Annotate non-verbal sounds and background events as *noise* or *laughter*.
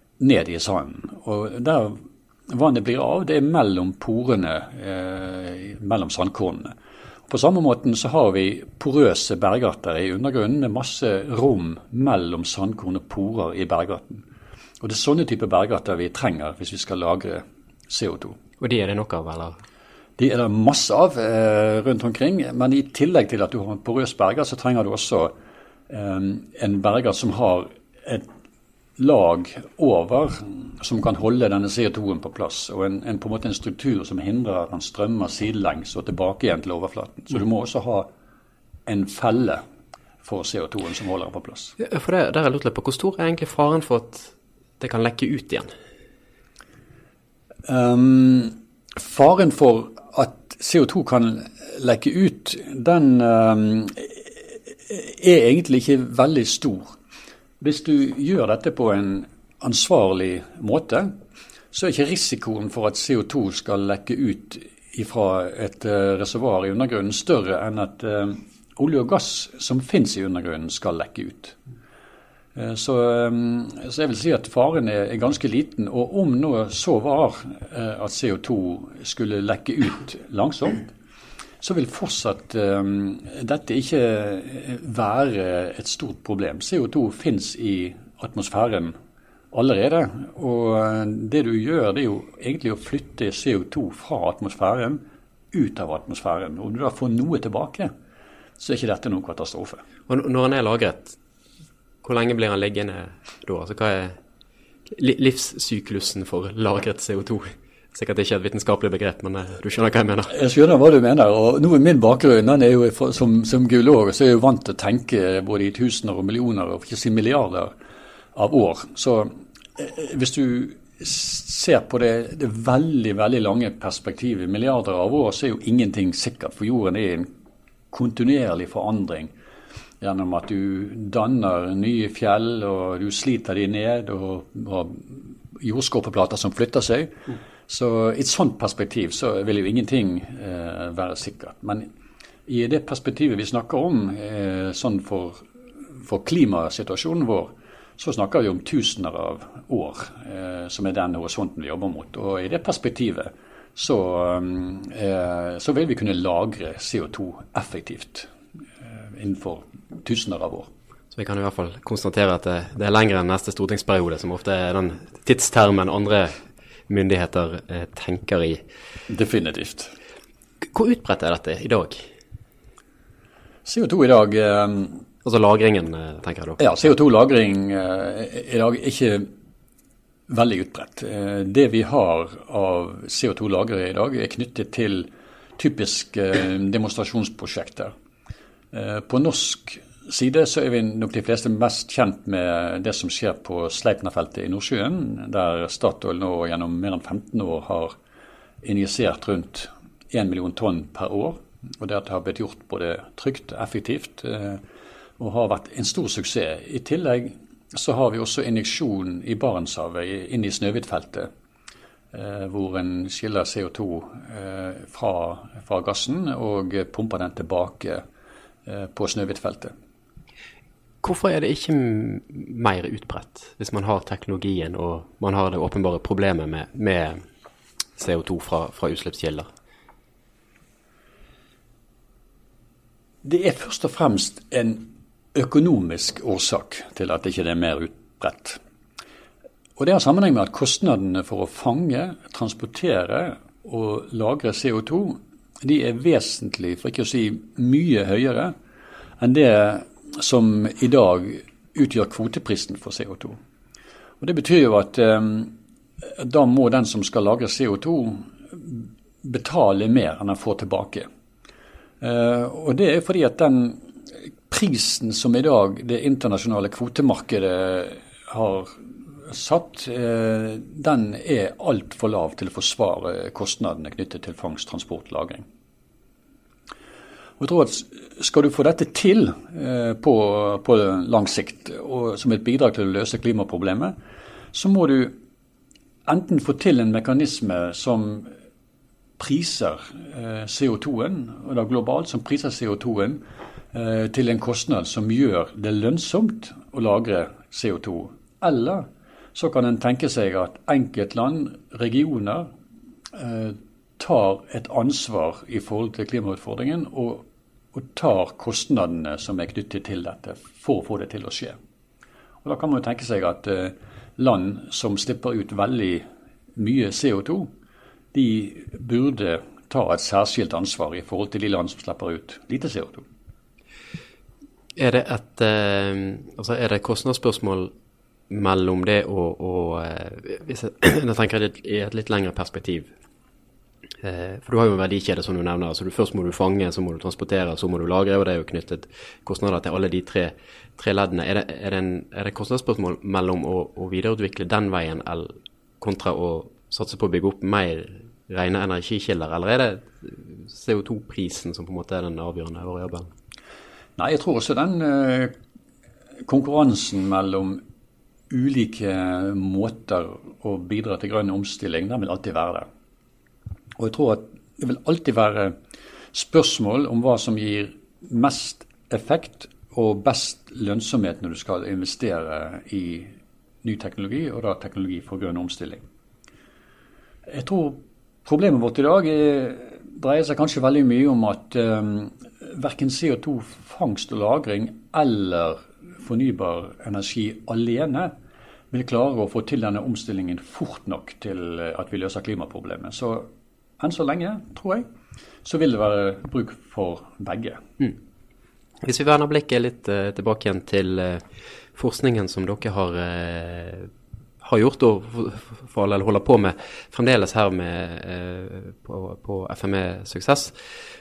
ned i sanden. Og der vannet blir av, det er mellom porene eh, mellom sandkornene. På samme måten så har vi porøse bergarter i undergrunnen med masse rom mellom sandkorn og porer i bergarten. Og Det er sånne typer bergarter vi trenger hvis vi skal lagre CO2. Og de er det nok av, eller? De er det masse av eh, rundt omkring. Men i tillegg til at du har en porøs bergart, så trenger du også eh, en bergart som har et lag over som kan holde denne CO2-en på plass. Og en, en, på en måte en struktur som hindrer at den strømmer sidelengs og tilbake igjen til overflaten. Så du må også ha en felle for CO2-en som holder den på plass. For det, der er lurt på, Hvor stor er egentlig faren for at det kan lekke ut igjen? Um, faren for at CO2 kan lekke ut, den um, er egentlig ikke veldig stor. Hvis du gjør dette på en ansvarlig måte, så er ikke risikoen for at CO2 skal lekke ut fra et uh, reservoar i undergrunnen større enn at uh, olje og gass som finnes i undergrunnen skal lekke ut. Uh, så, så, jeg vil si at faren er, er, ganske liten. Og om nå så var at CO2 skulle lekke ut langsomt, så vil fortsatt um, dette ikke være et stort problem. CO2 finnes i atmosfæren allerede. Og det du gjør, det er jo egentlig å flytte CO2 fra atmosfæren ut av atmosfæren. Og du da får noe tilbake, så er ikke dette noen katastrofe. Og når den er lagret, hvor lenge blir den liggende da? Altså, hva er livssyklusen for lagret CO2? Sikkert ikke et vitenskapelig begrep, men eh, du skjønner hva jeg mener? Jeg skjønner hva du mener. og nå er Min bakgrunn den er jo som, som geolog så er jeg jo vant til å tenke både i tusener og millioner, og ikke si milliarder, av år. Så eh, hvis du ser på det, det veldig veldig lange perspektivet, milliarder av år, så er jo ingenting sikkert. For jorden er en kontinuerlig forandring gjennom at du danner nye fjell, og du sliter de ned, og, og jordskorpeplater som flytter seg. Så i et sånt perspektiv så vil jo ingenting eh, være sikkert. Men i det perspektivet vi snakker om, eh, sånn for, for, klimasituasjonen vår, så snakker vi om tusener av år, eh, som er den horisonten vi jobber mot. Og i det perspektivet så, eh, så vil vi kunne lagre CO2 effektivt eh, innenfor tusener av år. Så vi kan i hvert fall konstatere at det, det er lenger enn neste stortingsperiode, som ofte er den tidstermen andre myndigheter eh, tenker i. Definitivt. Hvor utbredt er dette i dag? CO2 i dag eh, Altså lagringen, eh, tenker jeg da. Ja, CO2-lagring eh, i dag er ikke veldig utbredt. Det vi har av CO2-lagre i dag, er knyttet til typiske eh, demonstrasjonsprosjekter. På norsk side så er vi nok de fleste mest kjent med det som skjer på Sleipner-feltet i Nordsjøen, der Statoil nå gjennom mer enn 15 år har injisert rundt 1 million tonn per år. Og det har blitt gjort både trygt og effektivt, eh, og har vært en stor suksess. I tillegg så har vi også injeksjon i Barentshavet, inn i Snøhvitfeltet. Eh, hvor en skiller CO2 eh, fra, fra gassen og pumper den tilbake på Snøhvitfeltet. Hvorfor er det ikke mer utbredt, hvis man har teknologien og man har det åpenbare problemet med, med CO2 fra, fra utslippskilder? Det er først og fremst en økonomisk årsak til at det ikke er mer utbredt. Og Det har sammenheng med at kostnadene for å fange, transportere og lagre CO2 de er vesentlig, for ikke å si mye høyere, enn det som i dag utgjør kvoteprisen for CO2. Og Det betyr jo at eh, da må den som skal lagre CO2 betale mer enn den får tilbake. Eh, og Det er fordi at den prisen som i dag det internasjonale kvotemarkedet har satt, eh, den er altfor lav til å forsvare kostnadene knyttet til fangst, transport, lagring. Jeg tror at Skal du få dette til eh, på, på, lang sikt, og som et bidrag til å løse klimaproblemet, så må du enten få til en mekanisme som priser eh, CO2-en, og da globalt som priser CO2-en eh, til en kostnad som gjør det lønnsomt å lagre CO2. Eller så kan en tenke seg at enkeltland, regioner, tar et ansvar i forhold til klimautfordringen og og tar kostnadene som er knyttet til dette, for å få det til å skje. Og Da kan man jo tenke seg at eh, land som slipper ut veldig mye CO2, de burde ta et særskilt ansvar i forhold til de land som slipper ut lite CO2. Er det et, eh, altså er det kostnadsspørsmål mellom det og, og hvis jeg, *clears throat* jeg tenker i et litt lengre perspektiv. For du har jo en verdikjede, som du nevner. du, Først må du fange, så må du transportere, så må du lagre. og Det er jo knyttet kostnader til alle de tre, tre leddene. Er det, er det, en, er det kostnadsspørsmål mellom å, å, videreutvikle den veien kontra å satse på å bygge opp mer rene energikilder, eller er det CO2-prisen som på en måte er den avgjørende variabelen? Nei, jeg tror også den eh, konkurransen mellom ulike måter å bidra til grønn omstilling, den vil alltid være der. Og jeg tror at det vil alltid være spørsmål om hva som gir mest effekt og best lønnsomhet når du skal investere i ny teknologi, og da teknologi for grønn omstilling. Jeg tror problemet vårt i dag er, dreier seg kanskje veldig mye om at um, verken CO2-fangst og -lagring eller fornybar energi alene vil klare å få til denne omstillingen fort nok til at vi løser klimaproblemet. Så enn så lenge, tror jeg, så vil det være bruk for begge. Mm. Hvis vi vender blikket litt uh, tilbake igjen til uh, forskningen som dere har, uh, har gjort og for, eller holder på med fremdeles her med, på, på FME Suksess.